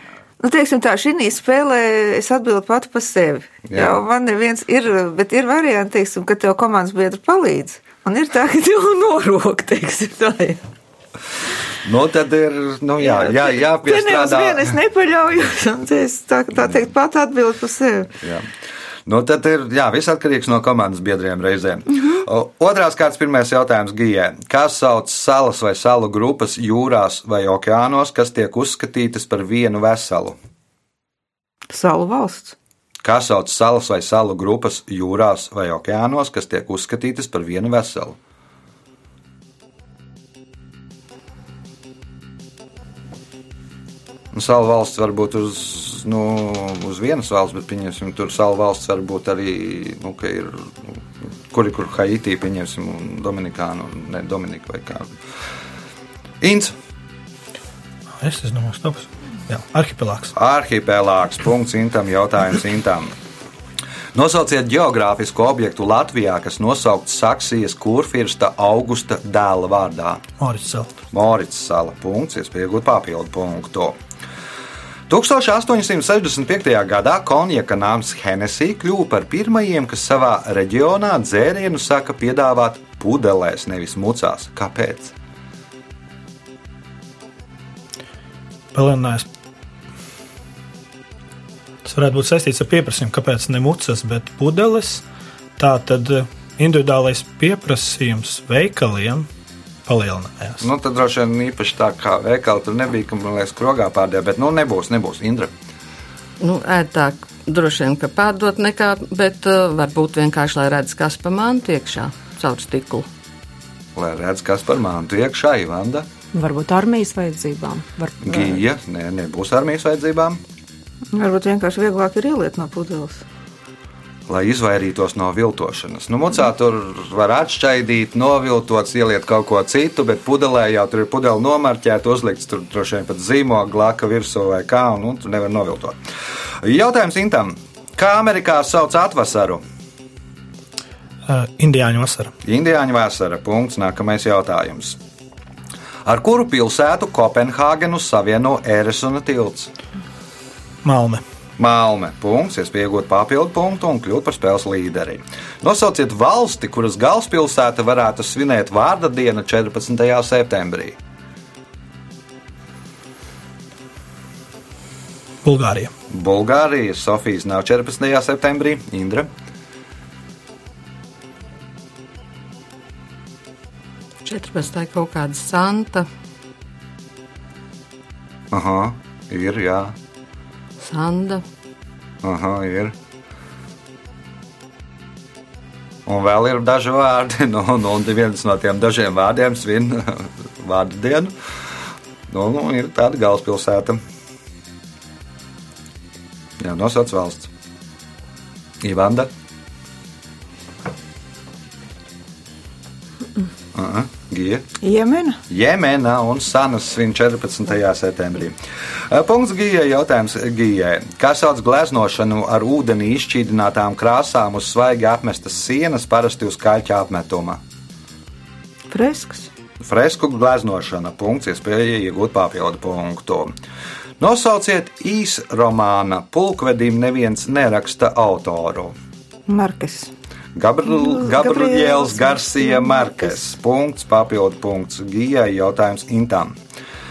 nu, teiksim tā, šī spēlē es atbildu pati par sevi. Jā. Jā, man neviens ir, bet ir varianti, teiksim, ka tev komandas biedri palīdz. Un ir tā, ka tev norok, teiksim, tā ir. Nu, tad ir nu, jā, jā, Te jāpiestrādā. vien es nepaļaujos, un te es tā, tā teikt pat atbildu par sevi. Jā. Nu, tad ir jā, viss atkarīgs no komandas biedriem reizēm. O, Otrās kārtas pirmais jautājums Gijai. Kā sauc salas vai salu grupas jūrās vai okeānos, kas tiek uzskatītas par vienu veselu? Salu valsts. Kā sauc salas vai salu grupas jūrās vai okeānos, kas tiek uzskatītas par vienu veselu? Nu, Salu valsts var būt uz, nu, uz vienas valsts, bet pieņemsim, tur salu valsts var būt arī, nu, ka ir, nu, kur ir Haiti, pieņemsim, un Dominikānu, ne Dominika vai kā. Ints, Es esmu no stopas. Jā, arhipelāgs. arhipelāgs, punkts Intam, jautājums Intam. Nosauciet geogrāfisku objektu Latvijā, kas nosaukts Saksijas kurfirsta Augusta dēla vārdā. Morits Salt. Morits sala. Punkts, iespēja iegūt papildu punktu. 1865. gadā konjaka nams Hennessy kļuva par pirmajiem, kas savā reģionā dzērienu sāka piedāvāt pudelēs, nevis mucās. Kāpēc? Pelēnājs. Tas varētu būt saistīts ar pieprasījumu, kāpēc ne mucas, bet pudeles. Tā tad eh, individuālais pieprasījums veikaliem palielinājās. Nu, tad droši vien īpaši tā kā veikala tur nebija, ka man liekas, krogā pārdēļ, bet nu nebūs, nebūs Indra. Nu, ētāk droši vien, ka pārdot nekā, bet uh, varbūt vienkārši, lai redz, kas pa mantu iekšā caur stiklu. Lai redz, kas par mantu iekšā, Ivanda, Varbūt armijas vajadzībām. Var, Gija, ne, nebūs armijas vajadzībām. Varbūt vienkārši vieglāk ir ieliet no pudeles. Lai izvairītos no viltošanas. Nu, mucā tur var atšķaidīt, noviltot, ieliet kaut ko citu, bet pudelē jau tur ir pudele nomarķēta, uzlikts tur droši vien pat zīmogu, glaka virsū vai kā, un nu, tur nevar noviltot. Jautājums Intam. Kā Amerikā sauc atvasaru? Uh, Indiāņu vasara. Indiāņu vasara. Punkts. Nākamais jautājums. Ar kuru pilsētu Kopenhāgenu savieno Ēresuna tilts? Malme. Malme. Punkts, iespēja iegūt papildu punktu un kļūt par spēles līderi. Nosauciet valsti, kuras galvaspilsēta varētu svinēt vārda dienu 14. septembrī. Bulgārija. Bulgārija, Sofijas nav 14. septembrī, Indra. 14. kaut kāda santa, Aha, ir, jā, sanda. aha, ir. Un vēl ir daži vārdi, nu, nu, un viens no tiem dažiem vārdiem svin vārdu dienu. Nu, nu, ir tāda galvaspilsēta. Jā, nosauc valsts. Ivanda. Aha, Gija. Jemena. Jemena un Sanas svin 14. septembrī. Punkts Gijai. Jautājums Gijai. Kā sauc gleznošanu ar ūdeni izšķīdinātām krāsām uz svaigi apmestas sienas, parasti uz kaļķa apmetuma? Fresks. Fresku gleznošana. Punkts, iespēja iegūt papildu punktu. Nosauciet īsromāna Pulkvedim neviens neraksta autoru. Markes. Gabriels Gabriels Garcia Markes. Punkts, papildu punkts Gijai. Jautājums Intam.